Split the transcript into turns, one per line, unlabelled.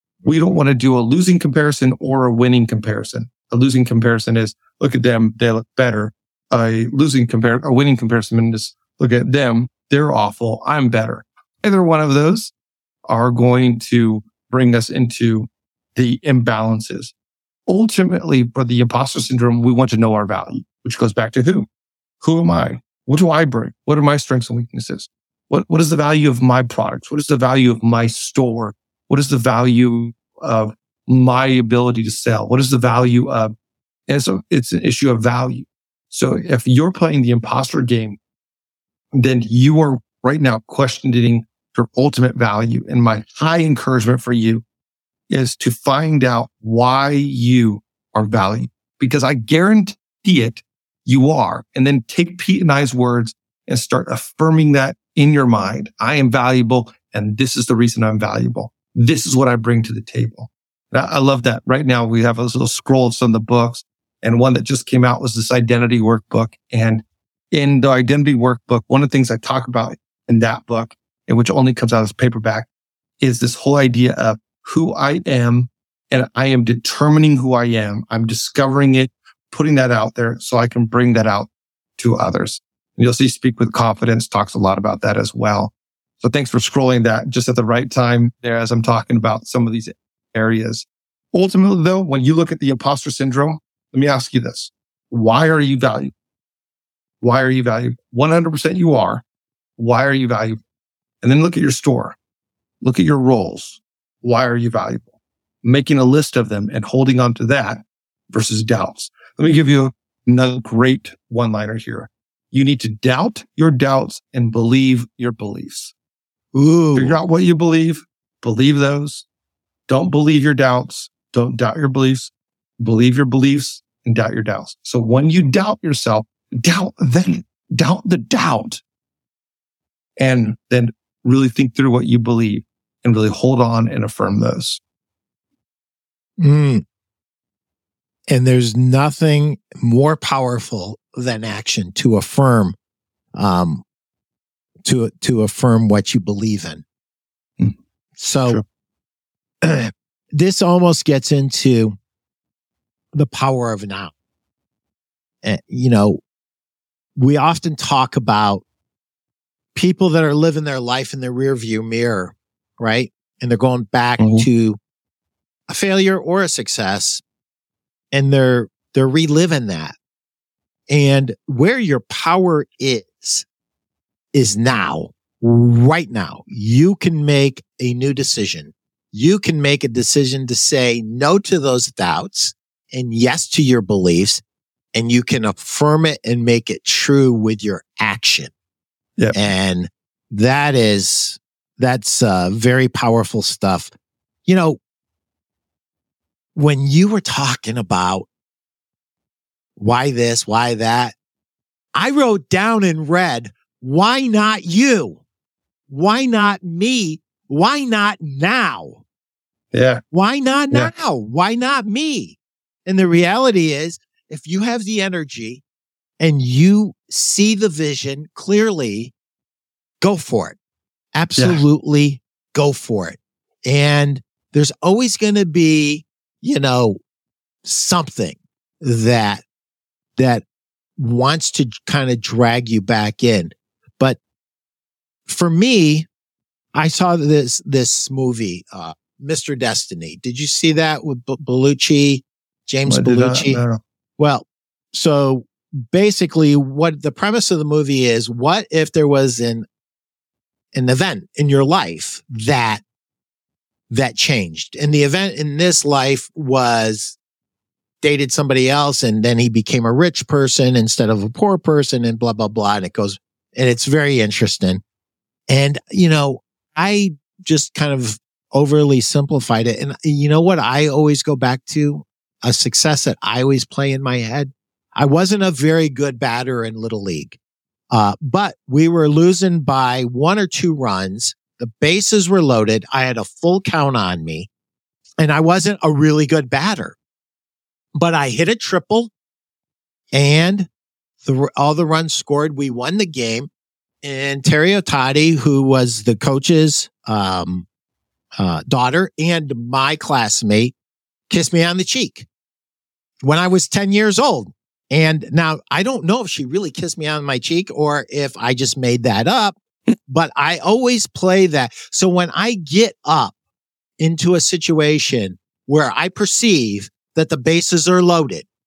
We don't want to do a losing comparison or a winning comparison. A losing comparison is look at them. They look better. A losing compare, a winning comparison is look at them. They're awful. I'm better. Either one of those are going to bring us into the imbalances. Ultimately, for the imposter syndrome, we want to know our value, which goes back to who? Who am I? What do I bring? What are my strengths and weaknesses? What, what is the value of my products? What is the value of my store? What is the value of my ability to sell? What is the value of, and so it's an issue of value. So if you're playing the imposter game, then you are right now questioning your ultimate value. And my high encouragement for you is to find out why you are valued because I guarantee it you are. And then take Pete and I's words and start affirming that in your mind. I am valuable and this is the reason I'm valuable. This is what I bring to the table. I love that. Right now we have a little scroll of some of the books and one that just came out was this identity workbook. And in the identity workbook, one of the things I talk about in that book, and which only comes out as paperback, is this whole idea of who I am and I am determining who I am. I'm discovering it, putting that out there so I can bring that out to others. And you'll see Speak with Confidence talks a lot about that as well. So thanks for scrolling that just at the right time there as I'm talking about some of these areas. Ultimately, though, when you look at the imposter syndrome, let me ask you this. Why are you valued? Why are you valued? 100% you are. Why are you valued? And then look at your store. Look at your roles. Why are you valuable? Making a list of them and holding on to that versus doubts. Let me give you another great one liner here. You need to doubt your doubts and believe your beliefs.
Ooh.
Figure out what you believe, believe those. Don't believe your doubts. Don't doubt your beliefs. Believe your beliefs and doubt your doubts. So when you doubt yourself, doubt then doubt the doubt and then really think through what you believe and really hold on and affirm those.
Mm. And there's nothing more powerful than action to affirm, um, to, to affirm what you believe in. Mm. So this almost gets into the power of now. And, you know, we often talk about people that are living their life in the rear view mirror right? And they're going back mm-hmm. to a failure or a success and they're, they're reliving that. And where your power is, is now, right now. You can make a new decision. You can make a decision to say no to those doubts and yes to your beliefs. And you can affirm it and make it true with your action.
Yep.
And that is that's uh, very powerful stuff. You know, when you were talking about why this, why that, I wrote down in red, why not you? Why not me? Why not now?
Yeah.
Why not
Yeah.
now? Why not me? And the reality is, if you have the energy and you see the vision clearly, go for it. Absolutely go for it. And there's always going to be, you know, something that, that wants to kind of drag you back in. But for me, I saw this, this movie, uh, Mr. Destiny. Did you see that with B- Belushi, James
not
Belushi?
know.
Well, so basically what the premise of the movie is, what if there was an, an event in your life mm-hmm. that, that changed? And the event in this life was dated somebody else and then he became a rich person instead of a poor person and blah, blah, blah. And it goes, and it's very interesting. And, you know, I just kind of overly simplified it. And uh, you know what I always go back to? A success that I always play in my head. I wasn't a very good batter in little league. Uh, but we were losing by one or two runs. The bases were loaded. I had a full count on me and I wasn't a really good batter, but I hit a triple and the, all the runs scored. We won the game and Terry Otati, who was the coach's, um, uh, daughter and my classmate kissed me on the cheek when I was 10 years old. And now I don't know if she really kissed me on my cheek or if I just made that up, but I always play that. So when I get up into a situation where I perceive that the bases are loaded